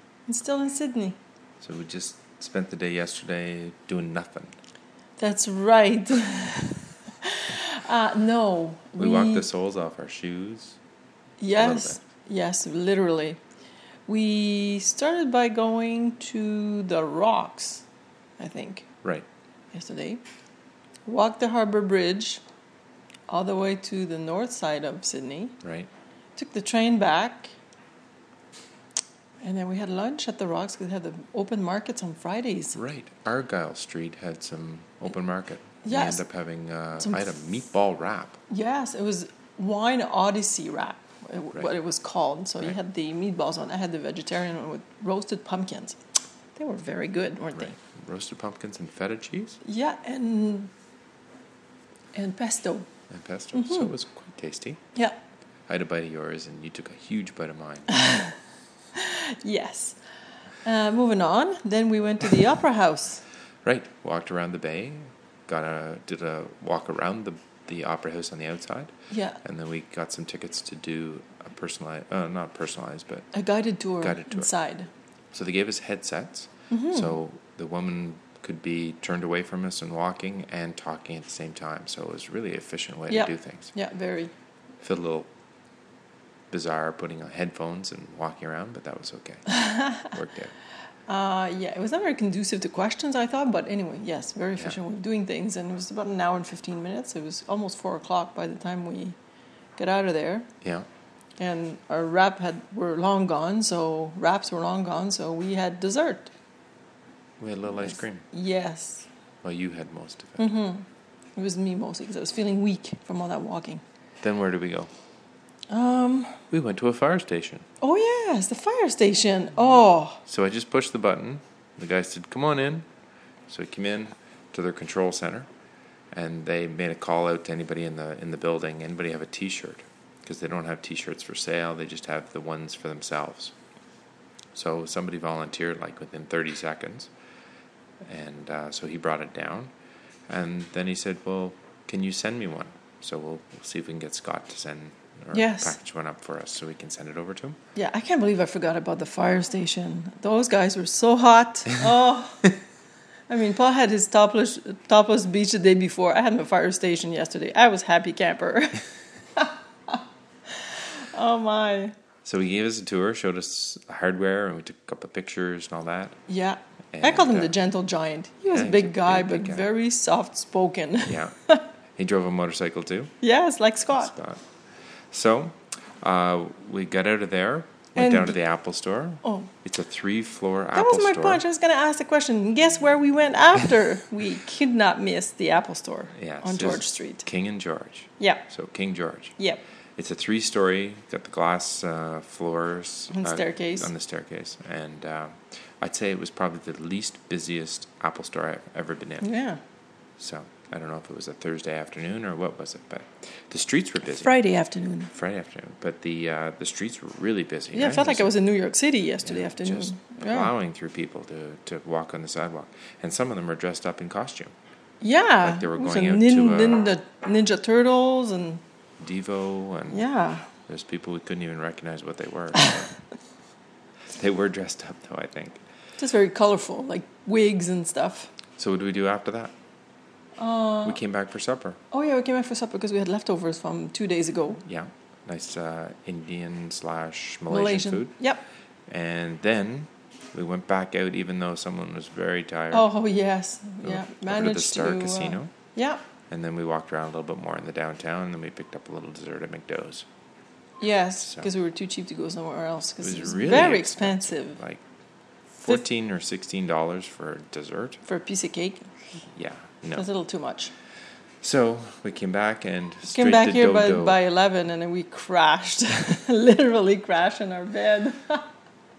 I'm still in Sydney. So we just spent the day yesterday doing nothing. That's right. uh, no. We, walked the soles off our shoes. Yes. Yes, literally. We started by going to the rocks, I think, Right. yesterday. Walked the harbour bridge all the way to the north side of Sydney. Right. Took the train back. And then we had lunch at the rocks. We had the open markets on Fridays. Right. Argyle Street had some open market. Yes. We ended up having, uh, Some I had a meatball wrap. Yes, it was Wine Odyssey wrap, uh, what Right. it was called. So you Right. had the meatballs on. I had the vegetarian one with roasted pumpkins. They were very good, weren't Right. Roasted pumpkins and feta cheese they? Yeah, and and pesto. and pesto. So it was quite tasty. Mm-hmm. Yeah. I had a bite of yours and you took a huge bite of mine. Yes. Uh, moving on, then we went to the opera house. right. Walked around the bay, got a, did a walk around the, the opera house on the outside. Yeah, And then we got some tickets to do a personalized, uh, not personalized, but a guided tour Guided tour. inside. so they gave us headsets. So the woman could be turned away from us and walking and talking at the same time. So it was really an efficient way Yeah. to do things. Yeah, very. Felt a little bizarre putting on headphones and walking around, but that was okay. Worked out. Uh, yeah, it was not very conducive to questions, I thought, but anyway, yes, very efficient way of doing things. And it was about an hour and 15 minutes. It was almost 4 o'clock by the time we got out of there. Yeah. And our wrap had, were long gone, so wraps were long gone, so we had dessert. We had a little ice cream. Yes, Well, you had most of it. it was me mostly because I was feeling weak from all that walking. Then where did we go? Um, we went to a fire station. Oh, yes, the fire station. Oh, So I just pushed the button. The guy said, "Come on in." So I came in to their control center, and they made a call out to anybody in the in the building. Anybody have a T-shirt? Because they don't have T-shirts for sale. They just have the ones for themselves. So somebody volunteered like within 30 seconds, and uh, so he brought it down, and then he said, "Well, can you send me one?" So we'll, we'll see if we can get Scott to send or Yes. package one up for us, so we can send it over to him. yeah, I can't believe I forgot about the fire station. Those guys were so hot. Oh, I mean, Paul had his topless, topless beach the day before. I had my fire station yesterday. I was happy camper. oh, my. So he gave us a tour, showed us the hardware, and we took a couple of pictures and all that. Yeah. I And, called him uh, the gentle giant. He was yeah, a he's a big big, guy, big but guy. very soft spoken. Yeah. he drove a motorcycle too. yes, like Scott. Scott. So uh, we got out of there, went And- down to the Apple store. Oh. It's a three floor That Apple was my store. punch. I was going to ask the question. Guess where we went after? we could not miss the Apple Store Yeah, it's on just George Street. King and George. Yeah. So King George. Yep. It's a three story, got the glass uh, floors And uh, staircase. on the staircase. And uh, I'd say it was probably the least busiest Apple store I've ever been in. Yeah. So I don't know if it was a Thursday afternoon or what was it, but the streets were busy. Friday afternoon. Friday afternoon, but the uh, the streets were really busy. Yeah, I felt like I was in New York City yesterday afternoon. Just yeah. plowing through people to, to walk on the sidewalk, and some of them were dressed up in costume. Yeah. like they were It was going a out nin- to, uh, ninja, ninja Turtles and Devo and yeah. there's people we couldn't even recognize what they were. so. they were dressed up though, I think. Just very colorful, like wigs and stuff. So what do we do after that? we came back for supper. Oh yeah, we came back for supper because we had leftovers from two days ago. Yeah, nice uh, Indian slash Malaysian food. Yep. And then we went back out, even though someone was very tired. Oh yes. We Yeah. went over to Managed the Star uh, Casino, yeah. and then we walked around a little bit more in the downtown, and then we picked up a little dessert at McDo's. Yes, So- because we were too cheap to go somewhere else. It Because was it was really very expensive, expensive Like fourteen or sixteen dollars for dessert. for a piece of cake. Yeah, That's no. a little too much. So we came back and straight Came back to here by, Dodo. by eleven, and then we crashed, literally crashed in our bed.